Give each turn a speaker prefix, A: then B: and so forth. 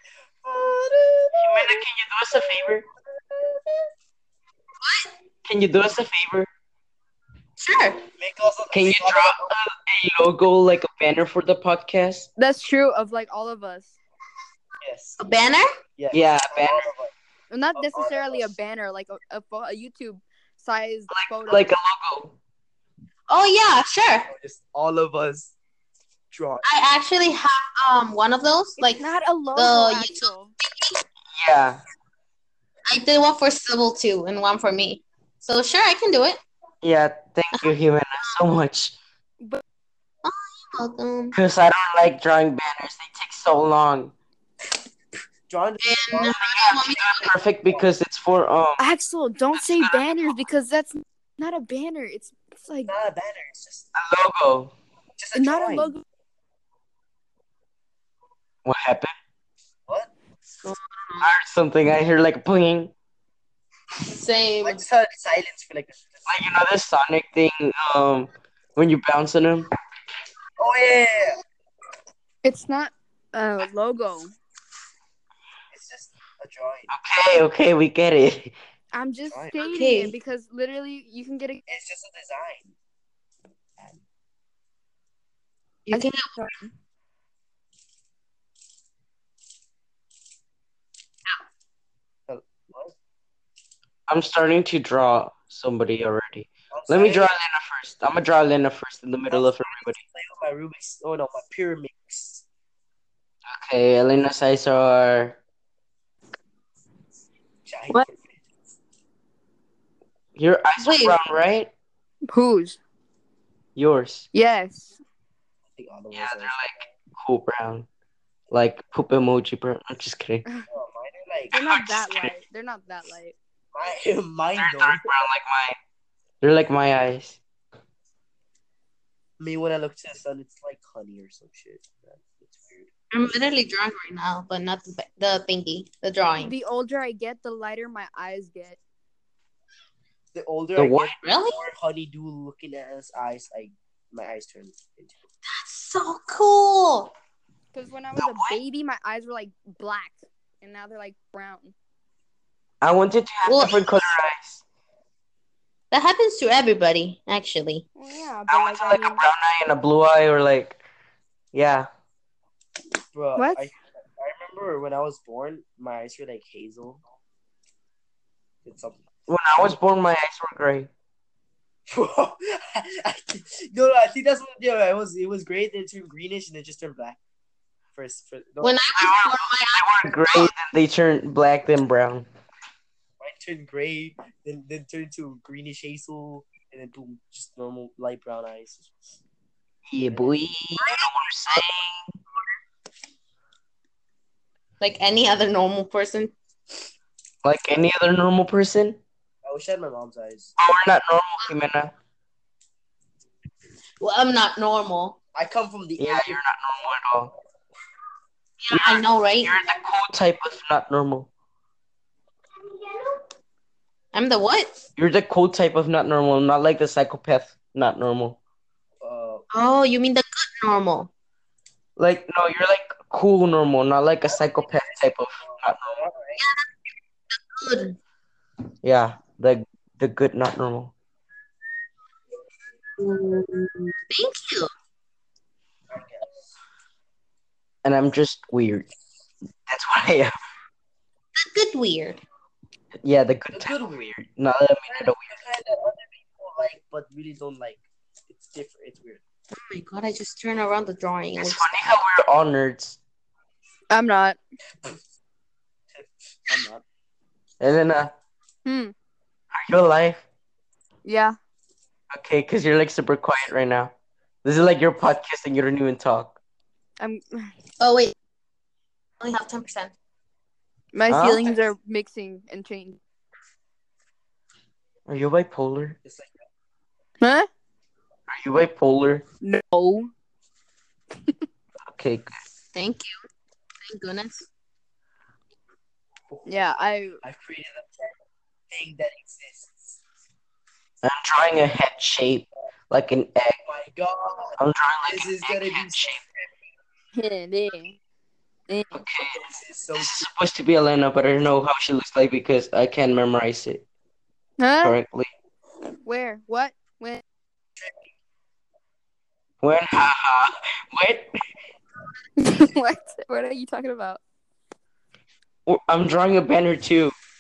A: can you do us a favor?
B: What?
A: Can you do us a favor?
B: Sure.
C: Make us a-
A: Can you draw a, a logo, like a banner for the podcast?
D: That's true of like all of us.
C: Yes.
B: A banner?
C: yes.
A: Yeah, banner.
D: Well,
A: Oh,
D: not
C: Of all of
D: necessarily a
C: us.
D: banner, like a, a, pho- a YouTube sized photo.
A: Like a logo.
B: Oh yeah, sure.
C: Just all of us draw.
B: I actually have um one of those.
D: It's
B: Like
D: not a logo.
B: the
D: Axel.
A: Yeah.
B: I did one for Sybil too, and one for me. So sure, I can do it.
A: Yeah, thank you, Jimena, so much.
B: Welcome.
A: Because I don't like drawing banners, they take so long.
C: Drawing
B: And uh, want me to-
A: Perfect because it's for um
D: Axel, don't say banners because that's not a banner. It's it's like
C: not a banner. It's just
A: a logo.
C: just a
D: not a
C: drawing.
D: logo.
A: What happened?
C: What?
A: I heard something. I hear like pling.
B: same.
C: I just heard silence for like.
A: Like you know the Sonic thing, um when you bounce on him.
C: Oh yeah, yeah, yeah.
D: It's not a logo.
C: it's just a drawing.
A: Okay, okay, we get it.
D: I'm just
C: Right.
D: stating
B: Okay.
D: it because literally you can get a
C: It's just a design.
B: You can
C: What?
A: I'm starting to draw somebody already.
C: I'm
A: Let me
C: sorry.
A: draw Lena first. I'm gonna draw Lena first in the middle of everybody.
C: Play with my Rubik's. Oh no, my pyramids.
A: Okay, Elena Caesar.
C: Giant
D: What?
C: pyramids.
A: Your eyes are
B: Wait.
A: brown, right?
D: whose?
A: Yours.
D: Yes.
C: I think all the
A: Yeah,
C: ones
A: they're
C: are-
A: like cool brown. Like poop emoji brown. I'm just kidding.
C: Oh, mine are
D: They're
C: like
D: not that light. They're not that light.
C: my, mine
A: They're
C: though.
A: dark brown like mine. They're like my eyes.
C: I mean, when I look to the sun, it's like honey or some shit. That's, that's weird.
B: I'm literally drawing right now, but not the, the thingy, the drawing.
D: The older I get, the lighter my eyes get.
C: The older
A: The
C: I
A: what?
C: get, the
B: Really?
C: more honeydew looking at his eyes, I my eyes turn into.
B: That's so cool.
D: Because when I was a baby, my eyes were like black, and now they're like brown.
A: I wanted to have
B: Well-
A: different color eyes.
B: That happens to everybody, actually.
D: Well, yeah,
A: I
D: but
A: wanted
D: like,
A: like
D: I
A: a
D: mean,
A: brown eye and a blue eye, or like, yeah.
C: Bro,
D: What?
C: I, I remember when I was born, my eyes were like hazel. It's something.
A: When I was born, my eyes were gray.
C: Bro, I, no, I think that's what yeah, it was. It was great. Then it turned greenish and it just turned black. First, for, no,
B: When I was born,
A: They were gray, then they turned black, then brown.
C: mine turned gray, then then turned to greenish hazel, and then boom, just normal light brown eyes.
A: Yeah, boy. You know what I'm saying?
B: like any other normal person.
A: Like any other normal person.
C: I wish I had my mom's eyes.
A: We're not normal, Jimena.
B: Well, I'm not normal.
C: I come from the
A: Yeah, you're not normal at all.
B: Yeah, I know, right?
A: You're the cool type of not normal.
B: I'm the what?
A: You're the cool type of not normal, not like the psychopath not normal.
C: uh,
B: Oh, you mean the good normal?
A: Like no, you're like cool normal, not like a psychopath type of not normal.
B: Good.
A: Yeah, the the good not normal.
B: Thank you.
A: And I'm just weird. That's what I am.
B: The good weird.
A: Yeah, the good
C: the
A: type.
C: good weird.
A: No, I mean
C: Kind
A: the
C: of
A: weird.
C: kind of other people like, but really don't like. It's different. It's weird.
B: Oh my god, I just turned around the drawing. It
A: It's
B: looks-
A: funny how we're all nerds.
D: I'm not.
C: I'm not.
A: Elena,
D: Hmm.
A: are you alive?
D: Yeah.
A: Okay, because you're like super quiet right now. This is like your podcast and you don't even talk.
D: I'm.
B: Oh wait. I only have ten percent.
D: My
A: Huh?
D: feelings are mixing and changing.
A: Are you bipolar?
C: It's like
D: Huh?
A: Are you bipolar?
D: No.
A: Okay,
B: Thank you. Thank goodness.
D: Yeah. I.
C: I've created a thing that exists.
A: I'm drawing a head shape like an egg.
C: Oh my god.
A: I'm drawing like
C: This
A: an
C: is gonna
A: egg
C: be
A: head shape. Okay,
C: This is so
A: this is supposed to be Elena, but I don't know how she looks like because I can't memorize it
D: Huh?
A: correctly.
D: Where? What? When?
A: When? Haha. What?
D: what? What are you talking about?
A: Oh, I'm drawing a banner too.